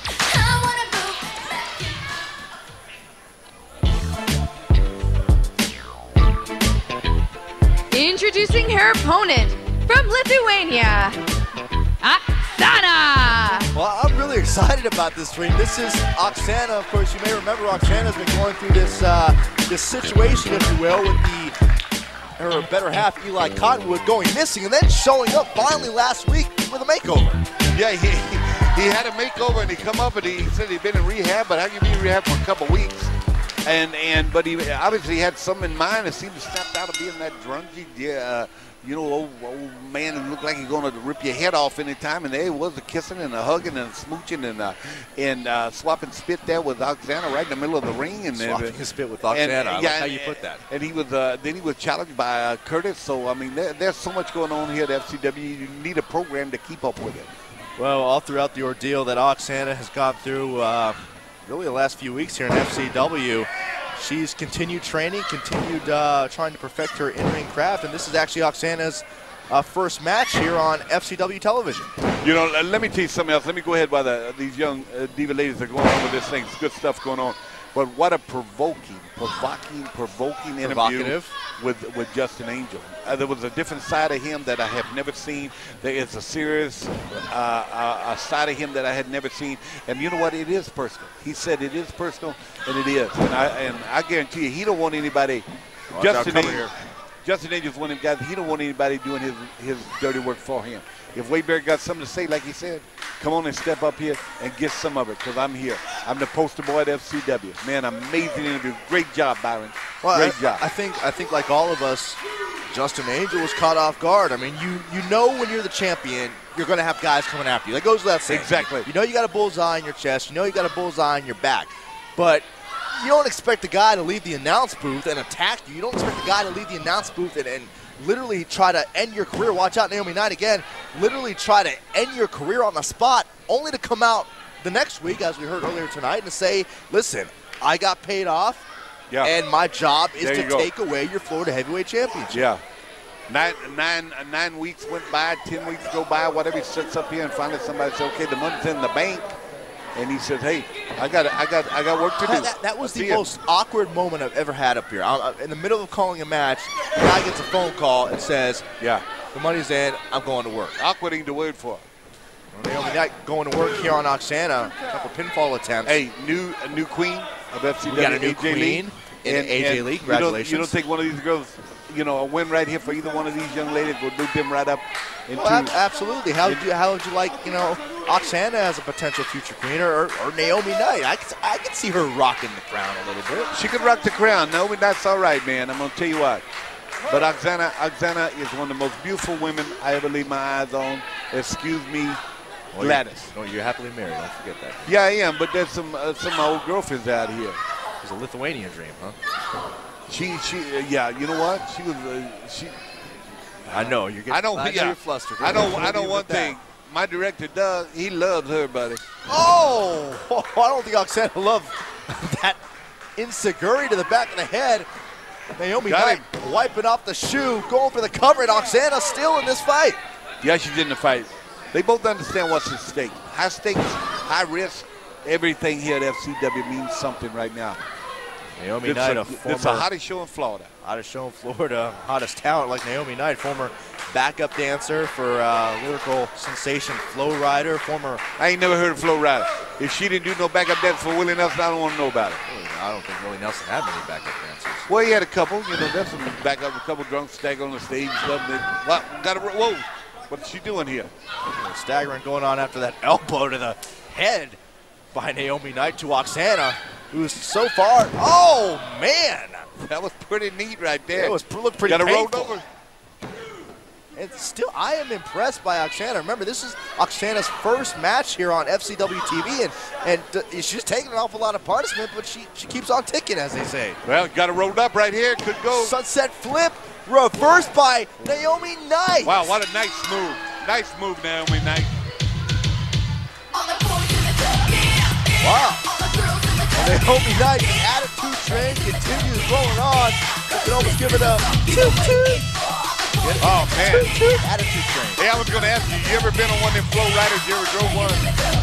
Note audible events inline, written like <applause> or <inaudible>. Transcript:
Introducing her opponent, from Lithuania, Aksana. Well, I'm really excited about this dream. This is Aksana. Of course, you may remember Aksana's been going through this uh, this situation, if you will, with the her better half, Eli Cottonwood, going missing and then showing up finally last week with a makeover. Yeah, he, he had a makeover and he come up and he said he'd been in rehab, but how can you be in rehab for a couple weeks? And and but he obviously had something in mind. It seemed to snap out of being that drunky, uh, you know, old, old man who looked like he's going to rip your head off any time. And there was a kissing and a hugging and a smooching and uh, and uh, swapping spit there with Aksana right in the middle of the ring. And Swapping a spit with Aksana. And, I like how you put that. And he was uh, then he was challenged by uh, Curtis. So I mean, there, there's so much going on here at FCW. You need a program to keep up with it. Well, all throughout the ordeal that Aksana has gone through, uh, really the last few weeks here in FCW, she's continued training, continued uh, trying to perfect her in-ring craft, and this is actually Aksana's uh, first match here on FCW television. You know, let me tell you something else. Let me go ahead while the, these young uh, diva ladies are going on with this thing. It's good stuff going on. But what a provoking, provoking, provoking interview with with Justin Angel. Uh, there was a different side of him that I have never seen. There is a serious uh, uh, a side of him that I had never seen. And you know what? It is personal. He said it is personal, and it is. And I and I guarantee you, he don't want anybody. Watch Justin Angel, here. Justin Angel's one of them guys. He don't want anybody doing his his dirty work for him. If Wayberry got something to say, like he said, come on and step up here and get some of it, because I'm here. I'm the poster boy at FCW. Man, amazing interview. Great job, Byron. Well, Great I, job. I think I think like all of us, Justin Angel was caught off guard. I mean, you you know when you're the champion, you're going to have guys coming after you. That goes without saying. Exactly. You know you got a bullseye in your chest. You know you got a bullseye in your back, but. You don't expect the guy to leave the announce booth and attack you. You don't expect the guy to leave the announce booth and, and literally try to end your career. Watch out, Naomi Knight again. Literally try to end your career on the spot, only to come out the next week, as we heard earlier tonight, and say, "Listen, I got paid off. Yeah. And my job is There to take away your Florida Heavyweight Championship. Yeah. Nine, nine, nine weeks went by, ten weeks go by, whatever. He sits up here and finally somebody says, "Okay, the money's in the bank," and he says, "Hey, I got, I got, I got work to do." That, that- was I the most awkward moment I've ever had up here. I'm, in the middle of calling a match, the guy gets a phone call and says, Yeah, "The money's in. I'm going to work." awkward ain't the word for. Naomi Knight going to work here on Aksana. A couple pinfall attempts. Hey, new, a new queen of FCW. We got a new AJ queen Lee. in AJ Lee. You Congratulations. don't, you don't think one of these girls, you know, a win right here for either one of these young ladies will do them right up into. Well, absolutely. How would you how would you like you know Aksana as a potential future queen or, or, Naomi Knight? I could, I could see her rocking the crown a little bit. She could rock the crown. No, but that's all right, man. I'm gonna tell you what. But Aksana, Aksana is one of the most beautiful women I ever laid my eyes on. Excuse me, Well, Gladys. You're, no, you're happily married. Don't forget that. Yeah, I am. But there's some uh, some of my old girlfriends out here. It's a Lithuanian dream, huh? She she uh, yeah. You know what? She was uh, she. I know you're. Getting, I don't. I yeah. you're flustered. I don't. I don't one with that? My director Doug, he loves her, buddy. Oh, <laughs> I don't think Aksana loved <laughs> that insecurity to the back of the head. Naomi Got Knight wiping off the shoe, going for the cover, and Aksana still in this fight. Yeah, she's in the fight. They both understand what's at stake. High stakes, high risk. Everything here at FCW means something right now. Naomi It's Knight, a, a it's former the hottest show in Florida. hottest show in Florida, hottest talent like Naomi Knight, former backup dancer for uh, lyrical sensation Flo Rida, former. I ain't never heard of Flo Rida. If she didn't do no backup dance for Willie Nelson, I don't want to know about it. I don't think Willie Nelson had many backup dancers. Well, he had a couple. You know, there's some backup, a couple drunk stagger on the stage and stuff. They, well, got to, whoa, what's she doing here? Staggering going on after that elbow to the head by Naomi Knight to Aksana, who's so far. Oh man, That was pretty neat right there. it was looked pretty got to roll painful. over. And still, I am impressed by Aksana. Remember, this is Aksana's first match here on FCW TV, and, and she's taking an awful lot of punishment, but she, she keeps on ticking, as they say. Well, got it rolled up right here. Could go. Sunset flip, reversed by Naomi Knight. Wow, what a nice move. Nice move, Naomi Knight. Wow. Naomi Knight, attitude train continues rolling on. You can almost give it a toot toot. Oh, man. Toot toot. Attitude train. Hey, I was going to ask you, you ever been on one of them flow riders? You ever drove one?